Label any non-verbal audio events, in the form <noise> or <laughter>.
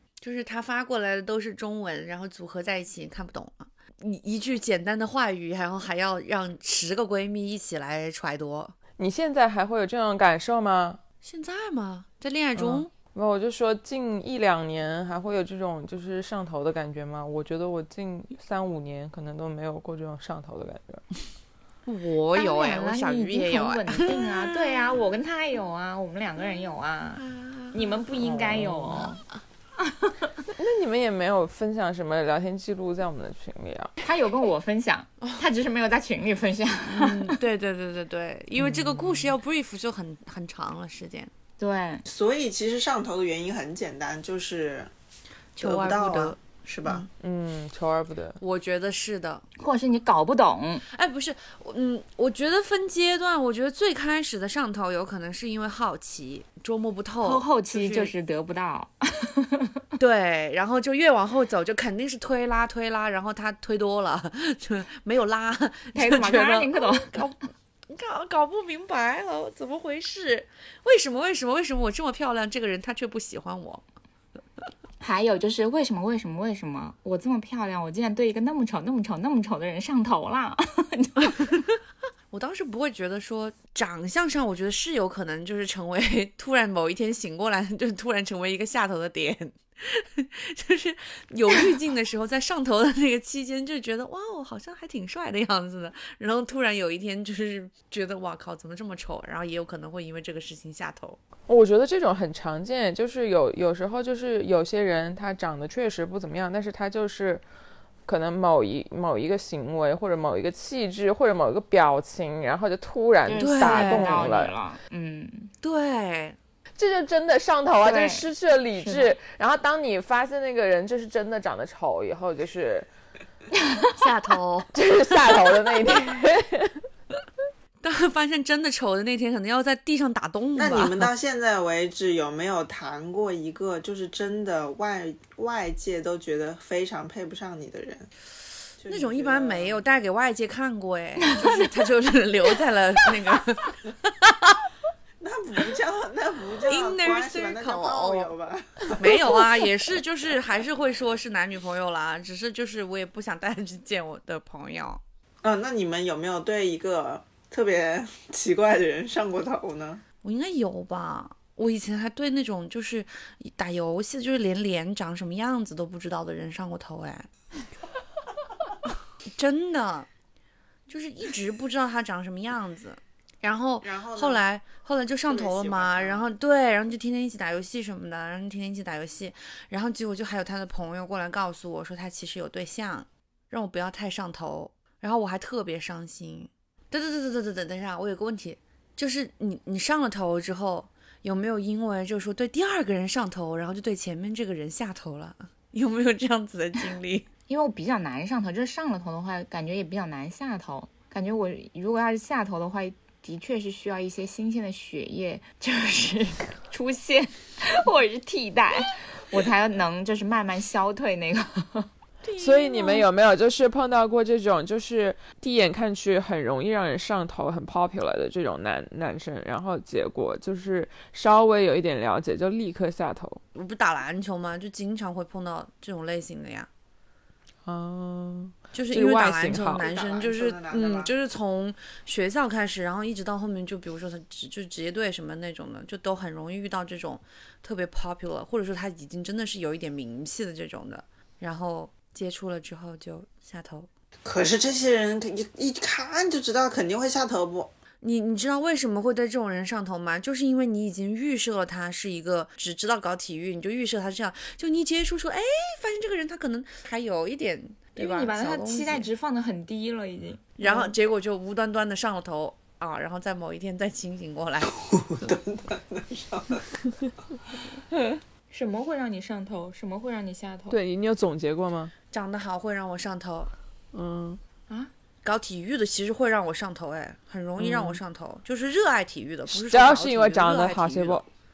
就是他发过来的都是中文，然后组合在一起看不懂啊。一一句简单的话语，然后还要让十个闺蜜一起来揣度。你现在还会有这种感受吗？现在吗？在恋爱嗯中？那我就说近一两年还会有这种就是上头的感觉吗？我觉得我近三五年可能都没有过这种上头的感觉。我有哎、当然我了小你已鱼经也有很哎、稳定啊，对啊，我跟他有啊，我们两个人有啊，你们不应该有哦。那你们也没有分享什么聊天记录在我们的群里啊？他有跟我分 <laughs> 享，他只是没有在群里分享。嗯， <laughs> 对对对对对，因为这个故嗯事要 brief 就很很长了时间，对，所以其实上头的原因很简单，就是得求而不到不啊得。，是吧？嗯，求而不得。我觉得是的，或者是你搞不懂，哎，不是，我嗯，我觉得分阶段，我觉得最开始的上头有可能是因为好奇，捉摸不透，后后期就就是是得不 <laughs> 到，对，然后就越往后走，就肯定是推拉推拉，然后他推多了， <laughs> 就没有拉，他就马觉上得听不 <laughs> 懂。搞搞不明白了，怎么回事？为什么？为什么？为什么我这么漂亮，这个人他却不喜欢我？还有就是为什么为什么为什么我这么漂亮，我竟然对一个那么丑那么丑那么丑的人上头了？我当时不会觉得说长相上，我觉得是有可能就是成为突然某一天醒过来，就是突然成为一个下头的点， <laughs> 就是有滤镜的时候，在上头的那个期间就觉得哇，我好像还挺帅的样子的，然后突然有一天就是觉得哇靠，怎么这么丑？然后也有可能会因为这个事情下头。我觉得这种很常见，就是有有时候就是有些人他长得确实不怎么样，但是他就是可能某一某一个行为或者某一个气质或者某一个表情，然后就突然 <laughs> 就是打吓动到你你了，了，嗯，对，这就真的上头啊，就对是失去了理是智。然后当你发现那个人就是真的长得丑以后， <laughs> 就是下头。就是下头的那一天。当发现真的丑的那天，可能要在地上打洞吧。那你们到现在为止有没有谈过一个就是真的外外界都觉得非常配不上你的人？就那你种一觉般得没有，带给外界看过 <laughs> 哎，就是他就是留在了那个那不叫那不叫 <laughs> Inner 关系吧，那叫 circle 炮友吧。 <laughs> 没有啊，也是就是还是会说是男女朋友啦，只是就是我也不想带他去见我的朋友。嗯，那你们有没有对一个特别 <laughs> 奇怪的人上过头呢？我应该有吧？我以前还对那种就是打游戏，就是连脸长什么样子都不知道的人上过头 <laughs> 哎，真的，就是一直不知道他长什么样子，然后然后呢后来后来就上头了嘛，特别喜欢他然后对，然后就天天一起打游戏什么的，然后天天一起打游戏，然后结果就还有他的朋友过来告诉我说他其实有对象，让我不要太上头，然后我还特别伤心。对对对对对对对，等一下，我有个问题，就是你你上了头之后，有没有因为就是说对第二个人上头，然后就对前面这个人下头了？ <laughs> 有没有这样子的经历？因为我比较难上头，就是上了头的话，感觉也比较难下头。感觉我如果要是下头的话，的确是需要一些新鲜的血液，就是 <laughs> 出现或者是替代，我才能就是慢慢消退那个。 <laughs> 所以你们有没有就是碰到过这种，就是第一眼看去很容易让人上头、很 popular 的这种男男生，然后结果就是稍微有一点了解就立刻下头？我不打篮球嘛，就经常会碰到这种类型的呀。嗯，就是就因为是打外篮形球的好男打生篮就球是的男的吧嗯，就是从学校开始，然后一直到后面，就比如说他职就职业队什么那种的，就都很容易遇到这种特别 popular，或者说他已经真的是有一点名气的这种的，然后接触了之后就下头。可是这些人一一看就知道肯定会下头不？你你知道为什么会对这种人上头吗？就是因为你已经预设了他是一个只知道搞体育，你就预设他这样，就你一接触说，哎，发现这个人他可能还有一点，对吧？小东西值嗯放的很低了，已经。然后结果就无端端的上了头啊，然后在某一天再清醒过来，什么会让你上头？什么会让你下头？对你你有总结过吗？长得好会让我上头，嗯，搞体育的其实会让我上头，哎，很容易让嗯我上头，就是热爱体育的，不是只说要搞是体因育为长热得爱好，体育谁的不